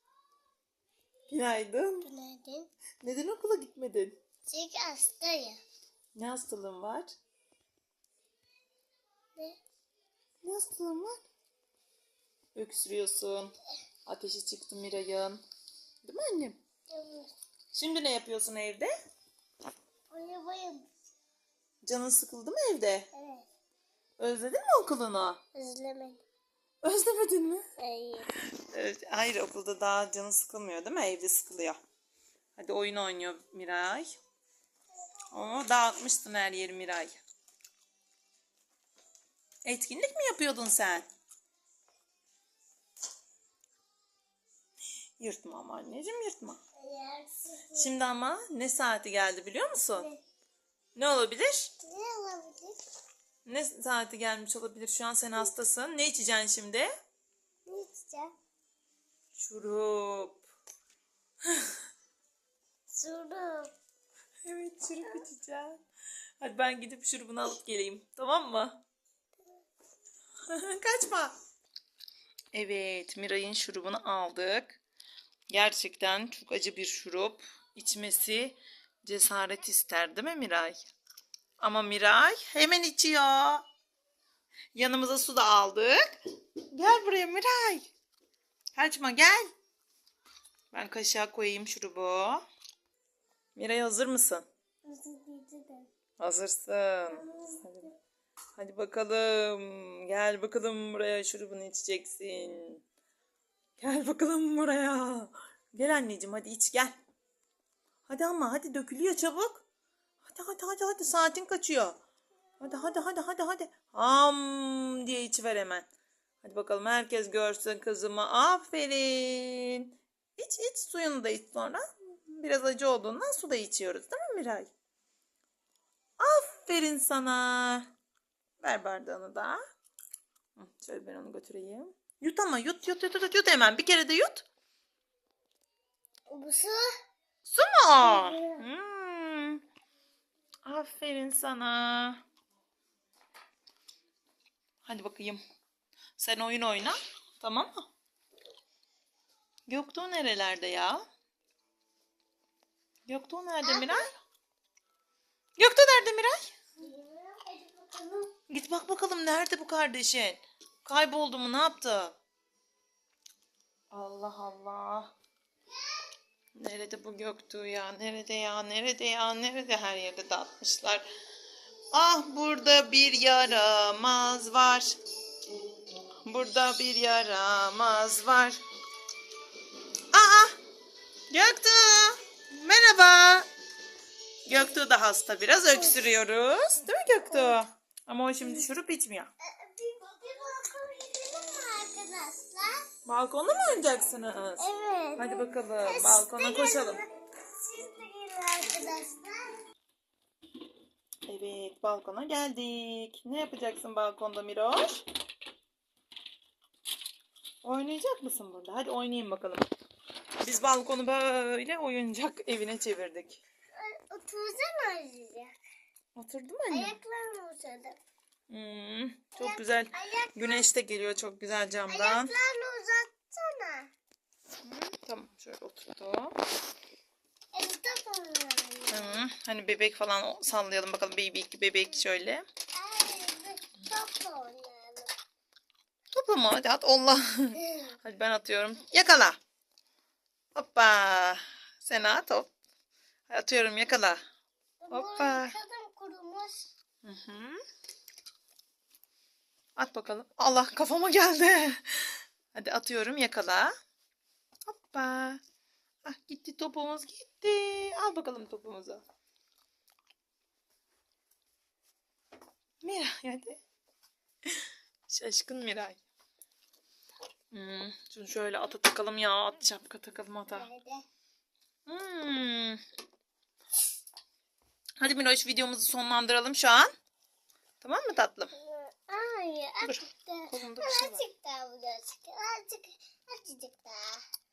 Günaydın. Günaydın. Neden okula gitmedin? Çünkü hastayım. Ne hastalığın var? Ne? Ne hastalığın var? Öksürüyorsun. Ateşi çıktı Miray'ın. Değil mi annem? Evet. Şimdi ne yapıyorsun evde? Uyumayım. Canın sıkıldı mı evde? Evet. Özledin mi okulunu? Özlemedim. Özlemedin mi? Hayır. Evet, hayır okulda daha canı sıkılmıyor değil mi? Evde sıkılıyor. Hadi oyun oynuyor Miray. Oo, dağıtmıştın her yeri Miray. Etkinlik mi yapıyordun sen? Yırtma ama anneciğim yırtma. Şimdi ama ne saati geldi biliyor musun? Ne olabilir? Ne olabilir? Ne saati gelmiş olabilir? Şu an sen hastasın. Ne içeceksin şimdi? Ne içeceğim? Şurup. Suru. Evet şurup içeceğim. Hadi ben gidip şurubunu alıp geleyim. Tamam mı? Kaçma. Evet Miray'ın şurubunu aldık. Gerçekten çok acı bir şurup. İçmesi cesaret ister değil mi Miray? Ama Miray hemen içiyor. Yanımıza su da aldık. Gel buraya Miray. Kaçma gel. Ben kaşığa koyayım şurubu. Miray hazır mısın? Giydim? Hazırsın. Hadi, hadi bakalım. Gel bakalım buraya şurubunu içeceksin. Gel bakalım buraya. Gel anneciğim hadi iç gel. Hadi ama hadi dökülüyor çabuk. Hadi hadi hadi hadi saatin kaçıyor. Hadi hadi hadi hadi hadi. Ham diye içiver hemen. Hadi bakalım herkes görsün kızımı. Aferin. İç iç suyunu da iç sonra. Biraz acı olduğundan su da içiyoruz değil mi Miray? Aferin sana. Ver bardağını da. Şöyle ben onu götüreyim. Yut ama yut yut yut yut, yut hemen. Bir kere de yut. Bu su. Su mu? Hmm. Aferin sana. Hadi bakayım. Sen oyun oyna. Tamam mı? Göktuğ nerelerde ya? Göktuğ nerede Miray? Göktuğ nerede Miray? Git bak bakalım nerede bu kardeşin? Kayboldu mu ne yaptı? Allah Allah. Nerede bu Göktuğ ya? Nerede ya? Nerede ya? Nerede her yerde dağıtmışlar? Ah burada bir yaramaz var. Burada bir yaramaz var. Aa! Göktuğ! Merhaba. Göktuğ da hasta biraz öksürüyoruz. Değil mi Göktuğ? Ama o şimdi şurup içmiyor. Bir, bir balkona gidelim arkadaşlar? Balkonda mı oynayacaksınız? Evet. Hadi bakalım Siz de balkona gelin. koşalım. Siz de gelin arkadaşlar. Evet balkona geldik. Ne yapacaksın balkonda Miroş? Oynayacak mısın burada? Hadi oynayayım bakalım. Biz balkonu böyle oyuncak evine çevirdik. Otursana azıcık. Oturdun mu anne? Ayaklarını uzadım. Hmm, çok güzel. Ayak, Güneş de geliyor çok güzel camdan. ayaklarını uzatsana. Hı, tamam şöyle oturttum. Hı, hani bebek falan sallayalım bakalım bebek bebek şöyle. Evet top oynayalım. Toplama hadi at Allah. hadi ben atıyorum. Yakala. Hoppa. Sen at hop. Atıyorum yakala. Hoppa. Bu kadın kurumuş. Hı hı. At bakalım. Allah kafama geldi. Hadi atıyorum yakala. Hoppa. Ah gitti topumuz gitti. Al bakalım topumuzu. Miray hadi. Şaşkın Miray. Hmm, şunu şöyle ata takalım ya. At şapka takalım ata. Hmm. Hadi Miroş videomuzu sonlandıralım şu an. Tamam mı tatlım? Hayır azıcık daha. kolumda bir şey var. Azıcık daha birazcık. Azıcık, azıcık daha.